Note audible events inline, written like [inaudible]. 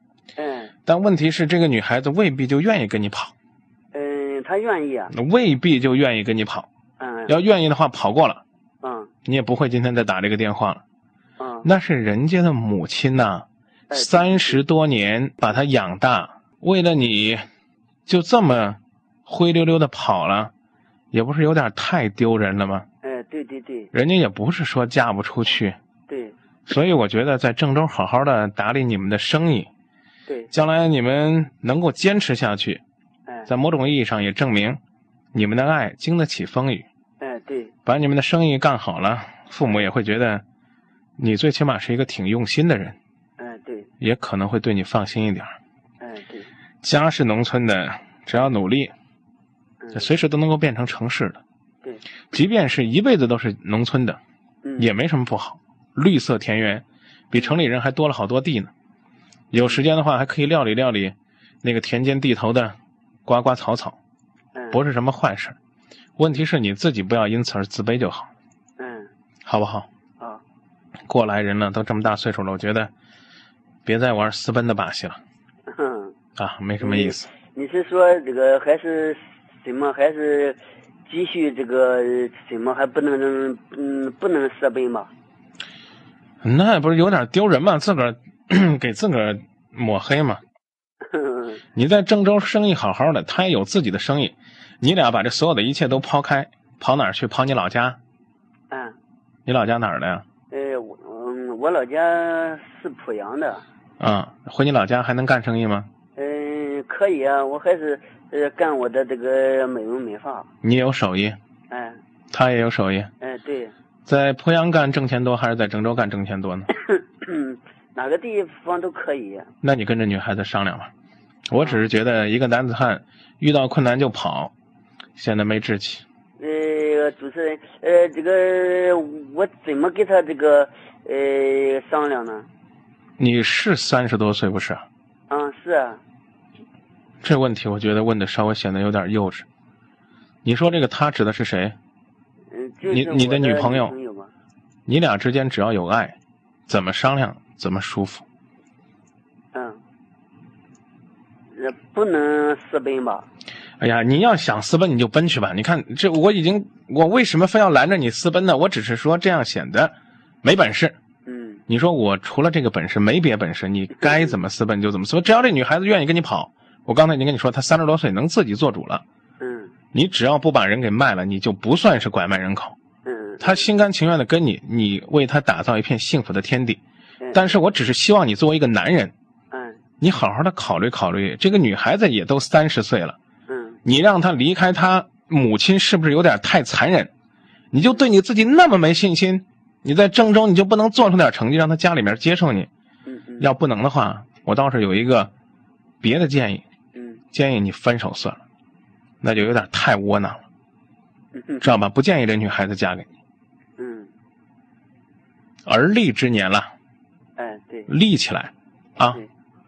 哎，但问题是，这个女孩子未必就愿意跟你跑，嗯，他愿意啊，未必就愿意跟你跑。嗯，要愿意的话，跑过了，嗯，你也不会今天再打这个电话了。嗯，那是人家的母亲呐、哎三十多年把他养大，为了你，就这么灰溜溜的跑了，也不是有点太丢人了吗？哎，对对对人家也不是说嫁不出去，对所以我觉得在郑州好好的打理你们的生意，对，将来你们能够坚持下去，哎，在某种意义上也证明你们的爱经得起风雨，哎，对，把你们的生意干好了，父母也会觉得你最起码是一个挺用心的人。哎，对，也可能会对你放心一点儿。哎，对，家是农村的，只要努力，嗯，随时都能够变成城市的。对，即便是一辈子都是农村的，嗯，也没什么不好。绿色田园比城里人还多了好多地呢。有时间的话，还可以料理料理那个田间地头的瓜瓜草草，嗯不是什么坏事儿。问题是你自己不要因此而自卑就好，嗯，好不好？ [laughs] 啊，过来人了，都这么大岁数了，我觉得别再玩私奔的把戏了哼。啊，没什么意思。你是说这个还是什么？还是继续这个呃什么？还不能嗯不能设备吗？ [laughs] 嗯那不是有点丢人吗？自个儿 [clears throat] 给自个儿抹黑嘛。你在郑州生意好好的，他也有自己的生意，你俩把这所有的一切都抛开，跑哪儿去？跑你老家？嗯，你老家哪儿的呀？呃，我嗯我老家是濮阳的，啊，回你老家还能干生意吗？嗯、可以啊，我还是呃干我的这个美容美发，你也有手艺，哎他也有手艺，哎对，在鄱阳干挣钱多还是在郑州干挣钱多呢？哪个地方都可以，啊那你跟这女孩子商量吧。我只是觉得一个男子汉遇到困难就跑，显得没志气。呃，主持人，呃，这个我怎么跟他这个呃商量呢？你是三十多岁不是？啊，是啊，这问题我觉得问的稍微显得有点幼稚。你说这个他指的是谁？嗯，就是你你我的的女朋友女朋友嘛，你俩之间只要有爱，怎么商量怎么舒服。嗯，呃，不能私奔吧？哎呀，你要想私奔你就奔去吧。你看这我已经，我为什么非要拦着你私奔呢？我只是说这样显得没本事。嗯你说我除了这个本事没别本事，你该怎么私奔就怎么私奔。只要这女孩子愿意跟你跑，我刚才已经跟你说，她三十多岁能自己做主了。嗯你只要不把人给卖了，你就不算是拐卖人口。嗯，她心甘情愿的跟你，你为她打造一片幸福的天地。嗯但是我只是希望你作为一个男人，嗯你好好的考虑考虑，这个女孩子也都三十岁了，嗯你让她离开她母亲是不是有点太残忍？你就对你自己那么没信心，你在郑州你就不能做出点成绩，让她家里面接受你？嗯嗯，要不能的话，我倒是有一个别的建议，嗯建议你分手算了，那就有点太窝囊了，嗯嗯知道吧？不建议这女孩子嫁给你。嗯，而立之年了，哎对立起来啊！对